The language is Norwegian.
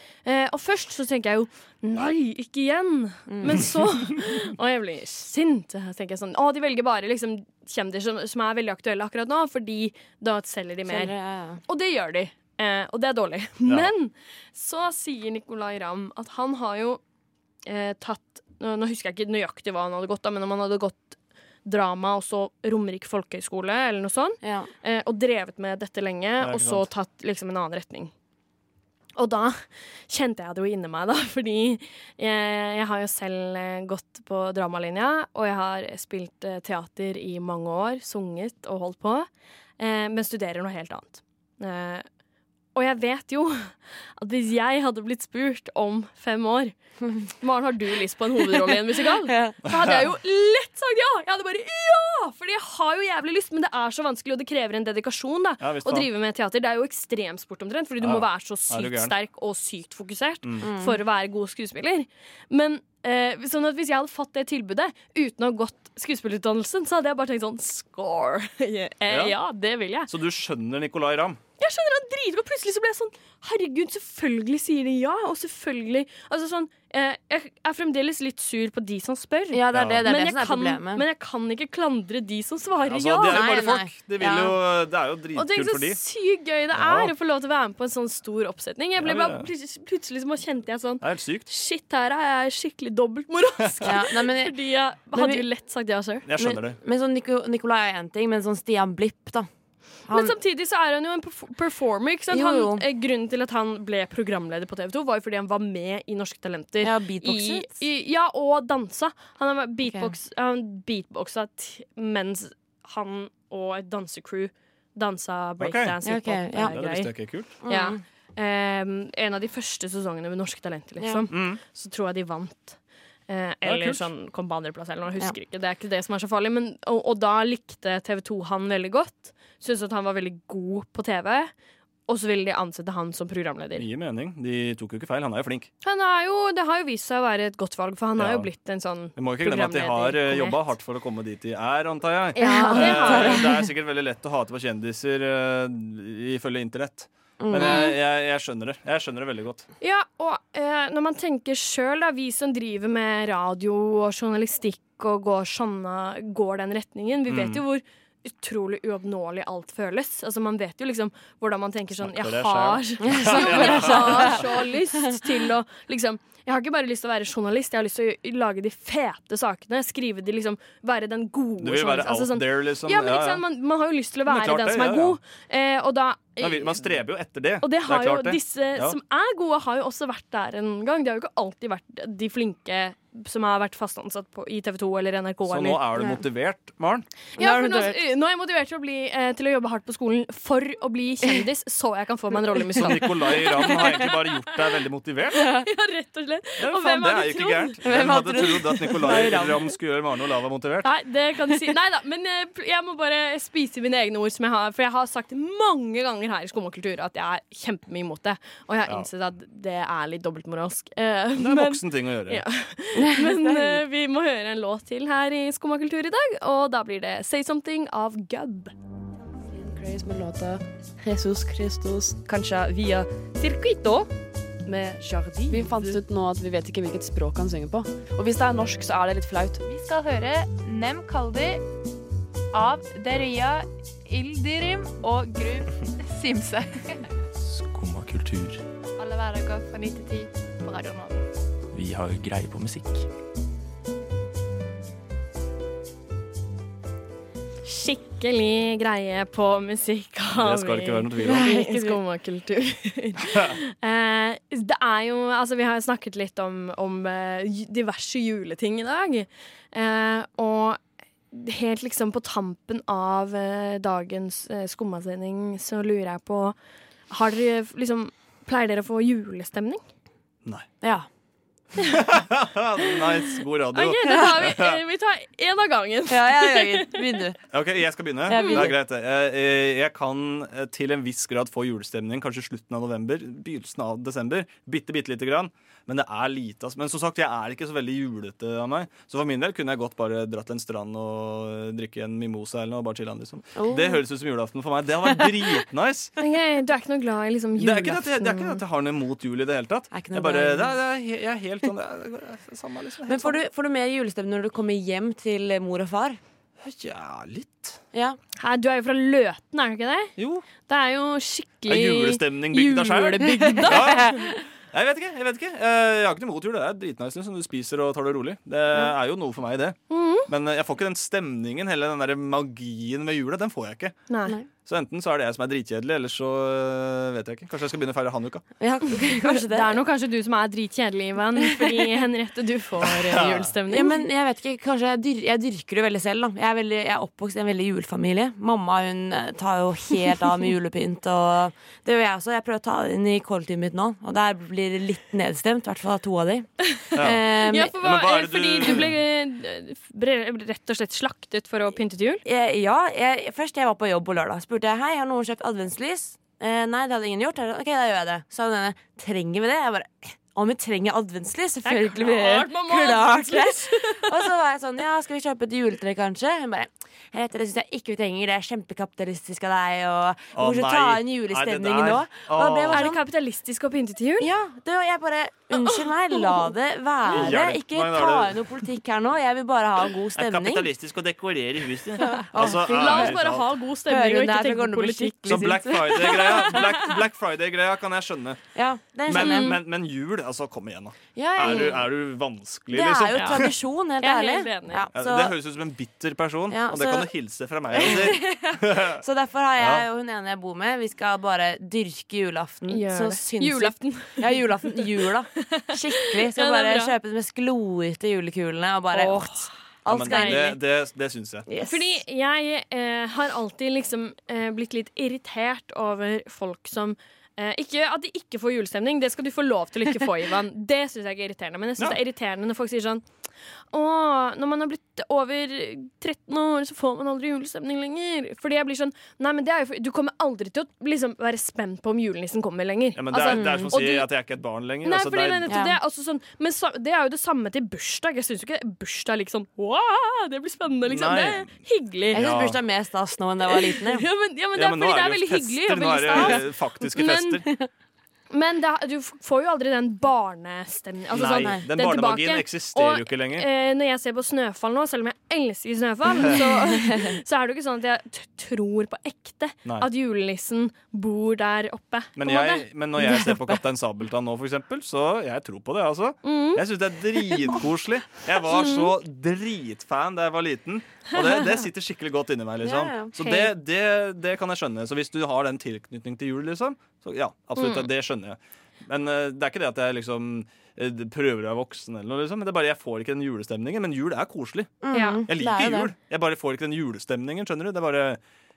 Eh, og først så tenker jeg jo nei, ikke igjen. Men så Og jeg blir sint. Så tenker jeg sånn, Å, de velger bare liksom kjendiser som, som er veldig aktuelle akkurat nå, fordi da selger de mer. Ser, ja, ja. Og det gjør de. Eh, og det er dårlig. Men så sier Nicolay Ramm at han har jo eh, tatt nå, nå husker jeg ikke nøyaktig hva han hadde gått, da, men om han hadde gått drama og så Romerike folkehøgskole eller noe sånt, Ja. eh, og drevet med dette lenge, ikke og så tatt liksom en annen retning. Og da kjente jeg det jo inni meg, da, fordi jeg, jeg har jo selv eh, gått på dramalinja, og jeg har spilt eh, teater i mange år, sunget og holdt på, eh, men studerer noe helt annet. Eh, og jeg vet jo at hvis jeg hadde blitt spurt om fem år Maren, har du lyst på en hovedrolle i en musikal? Ja. Så hadde jeg jo lett sagt ja! Jeg hadde bare ja! Fordi jeg har jo jævlig lyst, men det er så vanskelig, og det krever en dedikasjon da, Ja, visst å faen. drive med teater. Det er jo ekstremsport omtrent, fordi du Ja. må være så Er du sykt gæren? Mm. sterk og sykt fokusert for å være god skuespiller. Men eh, sånn at hvis jeg hadde fått det tilbudet uten å ha gått skuespillerutdannelsen, så hadde jeg bare tenkt sånn score! ja, eh, Ja. ja, det vil jeg. Så du skjønner Nicolay Ramm? Jeg skjønner han driter på Plutselig så ble jeg sånn Herregud, selvfølgelig sier de ja Og selvfølgelig Altså sånn eh, Jeg er fremdeles litt sur på de som spør ja, det er det, det, er men, det jeg som er kan, problemet. men jeg kan ikke klandre de som svarer Altså, ja de er jo nei, bare nei. folk. De vil Ja. jo, det er jo og tenk dritkult så for de. sykt gøy det Ja. er Å få lov til å være med på en sånn stor oppsetning Jeg ble Ja, bare det er plut- Plutselig så bare kjente jeg sånn Det er helt sykt. Shit, her er jeg skikkelig dobbelt moralsk ja, nei, men jeg, Fordi jeg Men hadde vi- jo lett sagt ja selv Jeg skjønner det. men sånn Nico, Nicolai er én ting, men sånn Stian Blipp, da. Han, Men samtidig så er han jo en perf- performer. Ikke sant? Jo, jo. Han, eh, grunnen til at han ble programleder på TV 2, var jo fordi han var med i Norske Talenter. Ja, i, beatboxet. i, ja og dansa. Han har vært beatbox, han beatboxa t mens han og et dansecrew dansa breakdance. Ja, hiphop, ok, ja. eh, Det greier. visste jeg ikke. Kult. Ja. Mm. Ehm, en av de første sesongene med Norske Talenter, liksom. Mm. Så tror jeg de vant. Eh, eller kult. sånn kom på andreplass eller noe. Jeg husker ikke. Det er ikke det som er så farlig. Men, og, og da likte TV 2 han veldig godt. Syntes at han var veldig god på TV. Og så ville de ansette han som programleder. Mye mening. De tok jo ikke feil. Han er jo flink. Han er jo, det har jo vist seg å være et godt valg, for han har Ja. jo blitt en sånn Vi må ikke glemme at de har programleder- jobba hardt for å komme dit de er, antar jeg. Ja, det har Eh, det er sikkert veldig lett å hate på kjendiser eh, ifølge internett. Mm. Men jeg, jeg, jeg skjønner det. Jeg skjønner det veldig godt. Ja, og eh, når man tenker sjøl, da, vi som driver med radio og journalistikk og går, sånne, går den retningen, vi Mm. vet jo hvor utrolig uoppnåelig alt føles. Altså, man vet jo liksom hvordan man tenker sånn Snakk for Jeg deg har, jo, men jeg har så lyst til å liksom jeg har ikke bare lyst til å være journalist, jeg har lyst til å lage de fete sakene. Skrive de liksom, Være den gode Du vil journalisten. være out Altså sånn- there, liksom. ja, men ikke sant? Man, man har jo lyst til å Men være det er klart den det, som er ja, ja. god, eh, og da Man, vil, man streber jo etter det. og det har er klart jo det. disse Ja. som er gode, har jo også vært der en gang. De har jo ikke alltid vært de flinke som har vært fast ansatt på, i TV 2 eller NRK. Så nå eller. er du motivert, Maren? ja, for nå, nå er jeg motivert til å, bli, eh, til å jobbe hardt på skolen for å bli kjendis, så jeg kan få meg en rolle i Så Musikalen. Nicolay Ramm har egentlig bare gjort deg veldig motivert? Ja, rett og slett. Ja, Og hvem faen, det hadde er jo ikke trodd? gærent. Hvem hadde trodd at Nicolay Ramm skulle gjøre Maren Olava motivert? Nei, det kan du si. Nei da, men eh, pl- jeg må bare spise mine egne ord, som jeg har, for jeg har sagt mange ganger her i Skum og kultur at jeg er kjempemye imot det. Og jeg har Ja. innsett at det er litt dobbeltmoralsk. Eh, Det er men- voksen ting å gjøre. Ja. Men eh, vi må høre en låt til her i Skumma kultur i dag, og da blir det Say Something av Gubb. Craze med låta Jesus Christus Kanskje via Circuito med Jardin. Vi fant ut nå at vi vet ikke hvilket språk han synger på. Og hvis det er norsk, så er det litt flaut. Vi skal høre Nem Kaldi av Deria Ildirim og Grum Simse. Skumma kultur. Alle hverdager fra 9 til 10 på Radio Nova. Vi har greie på musikk. Skikkelig greie på musikk. har Det skal det vi. ikke være noe tvil om. Nei, ikke skumma kultur. Eh, det er jo Altså, vi har jo snakket litt om, om eh, ju- diverse juleting i dag. Eh, og helt liksom på tampen av eh, dagens uh, skummasending så lurer jeg på Har dere liksom Pleier dere å få julestemning? ja. Nice, god radio. Ok, da tar vi, eh, vi tar én av gangen. ja, ja, ja. Begynn du. Ok, jeg skal begynne. Ja, begynn. Det er greit, det. Jeg, jeg, jeg kan eh, til en viss grad få julestemning, kanskje slutten av november, begynnelsen av desember. Bitte, bitte lite grann. Men det er lite. ass. Men som sagt, jeg er ikke så veldig julete av meg. Så for min del kunne jeg godt bare dratt til en strand og eh, drikke en mimosa eller noe. og bare chille, liksom. Oh. Det høres ut som julaften for meg. Det hadde vært dritnice. Ok, du er ikke noe glad i liksom Det er, ikke det, at jeg, julaften? det er ikke det at jeg har noe imot jul i det hele tatt. Er ikke noe Jeg, bare, glad i det er, det er, he- jeg er helt sånn det er, det er Samme, liksom. Men får du, får du mer julestemning når du kommer hjem til mor og far? Ja, sånn, litt. Ja. Hæ, du er jo fra Løten, er du ikke det? Jo. Det er jo Det skikkelig er julestemning bygda sjøl. Julebygda. Ja. Jeg vet ikke. Jeg vet ikke Eh, Jeg har ikke noe imot jul. Det er dritnice liksom. du spiser og tar det rolig. Det er jo noe for meg, det. Mhm. Men eh, jeg får ikke den stemningen, hele den der magien med jula. Den får jeg ikke. Nei. Så enten så er det jeg som er dritkjedelig, eller så eh, vet jeg ikke. Kanskje jeg skal begynne å feire hanukka. det. er nok kanskje du som er dritkjedelig, Ivan. Fordi Henriette, du får eh, julestemning. Ja, men jeg vet ikke, kanskje jeg, dyr, jeg dyrker det veldig selv. Da. Jeg, er veldig, jeg er oppvokst i en veldig julefamilie. Mamma hun eh, tar jo helt av med julepynt. Og det gjør jeg også. Jeg prøver å ta det inn i kollektivet mitt nå, og der blir det litt nedstemt. I hvert fall av to av de. Eh, Ja, for hva, men hva er eh, det fordi du- du ble eh, bre- rett og slett slaktet for å pynte til jul? Eh, ja, jeg, først jeg var på jobb på lørdag. Spurte jeg hei, har noen kjøpt adventslys. Eh, nei, det hadde ingen gjort. Jeg sa, Ok, da gjør jeg det. Så sa hun ene trenger vi det? Jeg bare «Eh, om vi trenger adventslys? Selvfølgelig. vil jeg klart man må ha klart det. adventslys. Og så var jeg sånn ja, skal vi kjøpe et juletre, kanskje? Hun bare Henriette, det syns jeg ikke vi trenger. Det er kjempekapitalistisk av deg. Og Å, hvorfor nei. skal vi ta inn julestemningen Nei, det der. nå? Og da ble jeg Er bare det sånn, kapitalistisk å pynte til jul? Ja. Det var jeg bare Unnskyld meg, la det være. Hjelp Ikke meg, da er ta det- inn noe politikk her nå. Jeg vil bare ha en god stemning. å dekorere huset. La oss bare ha god stemning og ikke Hører hun der, så tenke går det på blir politikk. Så skikkelig Black sint. Friday-greia Black, Black Friday-greia kan jeg skjønne. Ja, sånn- den Men, skjønner jeg. men, men jul, altså, kom igjen, da. Ja, ja, Er, du, ja. er du vanskelig, Det liksom? er jo tradisjon, helt ærlig. Ja, Ja, så, det høres ut som en bitter person, Ja, og det så- kan du hilse fra meg. og si. så derfor har jeg Ja. og hun ene jeg bor med, vi skal bare dyrke julaften. Gjør så det. sinnssykt. Julaften. Ja, julaften. Jula. Skikkelig. Ja, det er Skal bare bra. kjøpe de mest gloete julekulene og bare Ja, Alt men skal det inn i. det, det syns jeg. Fordi jeg eh, har alltid liksom eh, blitt litt irritert over folk som eh, ikke, At de ikke får julestemning. Det skal du få lov til å ikke få, Ivan. Det syns jeg ikke er irriterende. Men jeg syns Ja. det er irriterende når folk sier sånn Å, når man har blitt over 13 år, så får man aldri julestemning lenger. Fordi jeg blir sånn Nei, men det er jo for, du kommer aldri til å liksom, være spent på om julenissen kommer lenger. Ja, men det, er, Altså, det er som å og si du- at jeg er ikke er et barn lenger. Nei, altså, fordi det nei, er, nettopp, det er altså sånn, men så, det er jo det samme til bursdag. Jeg syns jo ikke bursdag liksom wow, Det blir spennende, liksom. Nei. Det er hyggelig. Jeg syns bursdag er mer stas nå enn da jeg var liten. jeg. ja, men, ja, men det er fordi det er veldig hyggelig og Nå er det veldig eh, faktiske Men- fester. stas. Men det, er- du f- får jo aldri den barnestemningen. Altså, Nei, sånn, den er barnemagien tilbake. eksisterer Og, jo ikke lenger. Eh, når jeg ser på Snøfall nå, selv om jeg elsker Snøfall, så, så er det jo ikke sånn at jeg t tror på ekte Nei. at julenissen bor der oppe. Men, på en jeg, måte. men når jeg ser på Kaptein Sabeltann nå, for eksempel, så jeg tror på det. altså Mm. Jeg syns det er dritkoselig. Jeg var Mm. så dritfan da jeg var liten. Og det, det sitter skikkelig godt inni meg. liksom Ja, ja. Så det, det, det kan jeg skjønne. Så hvis du har den tilknytning til jul, liksom, så ja, absolutt. Mm. Det skjønner jeg. Men eh, det er ikke det at jeg liksom eh, prøver å være voksen, eller noe, liksom. Men det er bare jeg får ikke den julestemningen. Men jul er koselig. Mm. Ja. Jeg Det er jo liker det. jul. Jeg bare får ikke den julestemningen, skjønner du. Det er bare